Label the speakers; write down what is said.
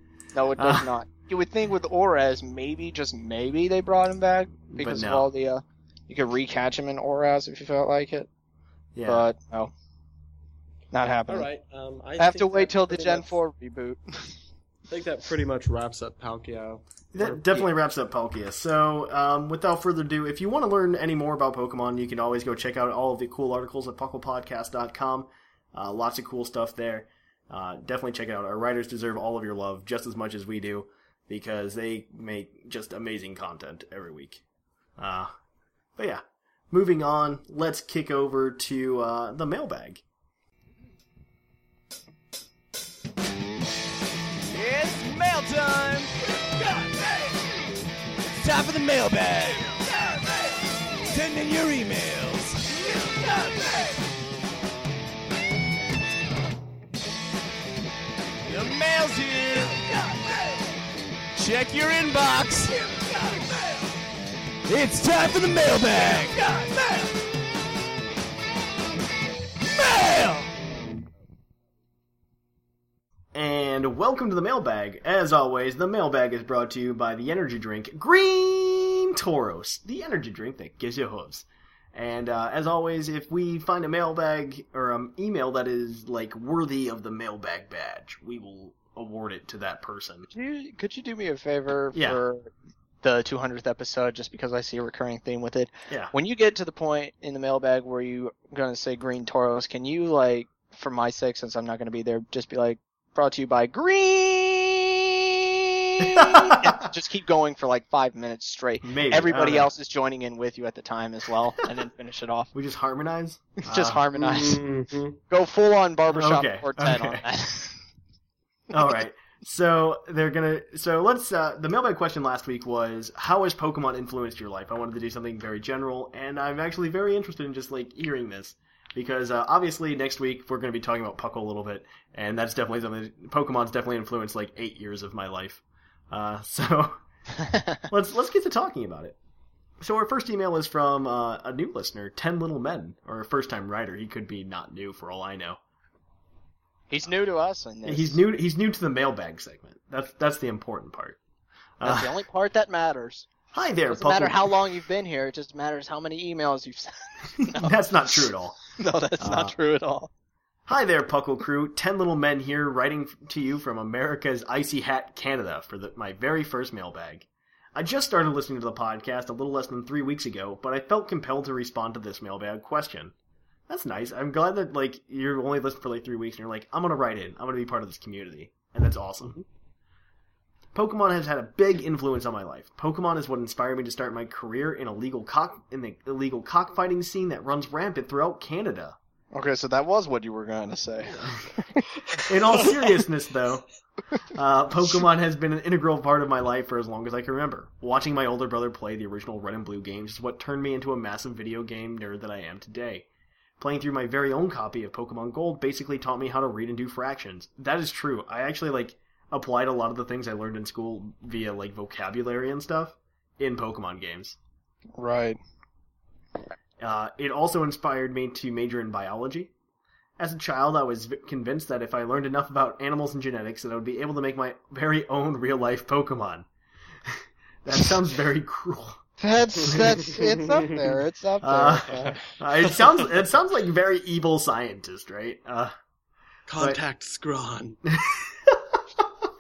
Speaker 1: No, it does
Speaker 2: Uh.
Speaker 1: not. You would think with ORAS, maybe just maybe they brought him back because
Speaker 2: no.
Speaker 1: of all the. Uh, you could recatch him in ORAS if you felt like it,
Speaker 2: Yeah,
Speaker 1: but no, not happening.
Speaker 3: right. Um, I
Speaker 1: I have to wait till the Gen
Speaker 3: much-
Speaker 1: 4 reboot.
Speaker 3: I think that pretty much wraps up Palkia. Or-
Speaker 2: That definitely wraps up Palkia. So, um, without further ado, if you want to learn any more about Pokemon, you can always go check out all of the cool articles at pucklepodcast.com. Uh, lots of cool stuff there. Uh, definitely check it out. Our writers deserve all of your love just as much as we do because they make just amazing content every week. Uh, but yeah, moving on, let's kick over to uh, the mailbag.
Speaker 4: It's mail time! It's time for the mailbag! Send in your emails! The mail's here! Check your inbox! It's time for the mailbag! Mail!
Speaker 2: And welcome to the mailbag. As always, the mailbag is brought to you by the energy drink Green Toros, the energy drink that gives you hooves. And uh, as always, if we find a mailbag or an email that is like worthy of the mailbag badge, we will award it to that person.
Speaker 1: Could you, could you do me a favor
Speaker 2: Yeah.
Speaker 1: for the 200th episode, just because I see a recurring theme with it?
Speaker 2: Yeah.
Speaker 1: When you get to the point in the mailbag where you're going to say Green Toros, can you, like, for my sake, since I'm not going to be there, just be like, brought to you by Green! just keep going for like five minutes straight.
Speaker 2: Maybe
Speaker 1: Everybody
Speaker 2: know.
Speaker 1: else is joining in with you at the time as well, and then finish it off.
Speaker 2: We just harmonize.
Speaker 1: just
Speaker 2: Uh,
Speaker 1: harmonize.
Speaker 3: Mhm.
Speaker 1: Go full on barbershop
Speaker 2: Okay,
Speaker 1: quartet on that.
Speaker 2: All right. So they're gonna. So let's. Uh, the mailbag question last week was, "How has Pokemon influenced your life?" I wanted to do something very general, and I'm actually very interested in just like hearing this because uh, obviously next week we're going to be talking about Puckle a little bit, and that's definitely something. Pokemon's definitely influenced like eight years of my life. Uh, so let's let's get to talking about it. So our first email is from uh, a new listener, Ten Little Men, or a first time writer. He could be not new for all I know.
Speaker 1: He's new to us, and.
Speaker 2: He's new. He's new to the mailbag segment. That's that's the important part.
Speaker 1: That's
Speaker 2: Uh,
Speaker 1: the only part that matters.
Speaker 2: hi there,
Speaker 1: Doesn't matter how long you've been here. It just matters how many emails you've sent. no,
Speaker 2: That's not true at all.
Speaker 1: no, that's
Speaker 2: Uh,
Speaker 1: not true at all.
Speaker 2: Hi there, Puckle crew. Ten little men here, writing to you from America's icy hat, Canada, for the, my very first mailbag. I just started listening to the podcast a little less than three weeks ago, but I felt compelled to respond to this mailbag question. That's nice. I'm glad that like you're only listening for like three weeks and you're like, I'm gonna write in. I'm gonna be part of this community, and that's awesome. Pokemon has had a big influence on my life. Pokemon is what inspired me to start my career in illegal cock in the illegal cockfighting scene that runs rampant throughout Canada.
Speaker 1: Okay, so that was what you were going to say.
Speaker 2: In all seriousness, though, Uh, Pokemon has been an integral part of my life for as long as I can remember. Watching my older brother play the original Red and Blue games is what turned me into a massive video game nerd that I am today. Playing through my very own copy of Pokemon Gold basically taught me how to read and do fractions. That is true. I actually like applied a lot of the things I learned in school via like vocabulary and stuff in Pokemon games.
Speaker 1: Right.
Speaker 2: Uh, it also inspired me to major in biology. As a child, I was v- convinced that if I learned enough about animals and genetics, that I would be able to make my very own real life Pokemon. that sounds very cruel.
Speaker 1: That's that's it's up there. It's up there.
Speaker 2: Uh, uh, it sounds it sounds like very evil scientist, right? Uh,
Speaker 3: Contact Scrawn.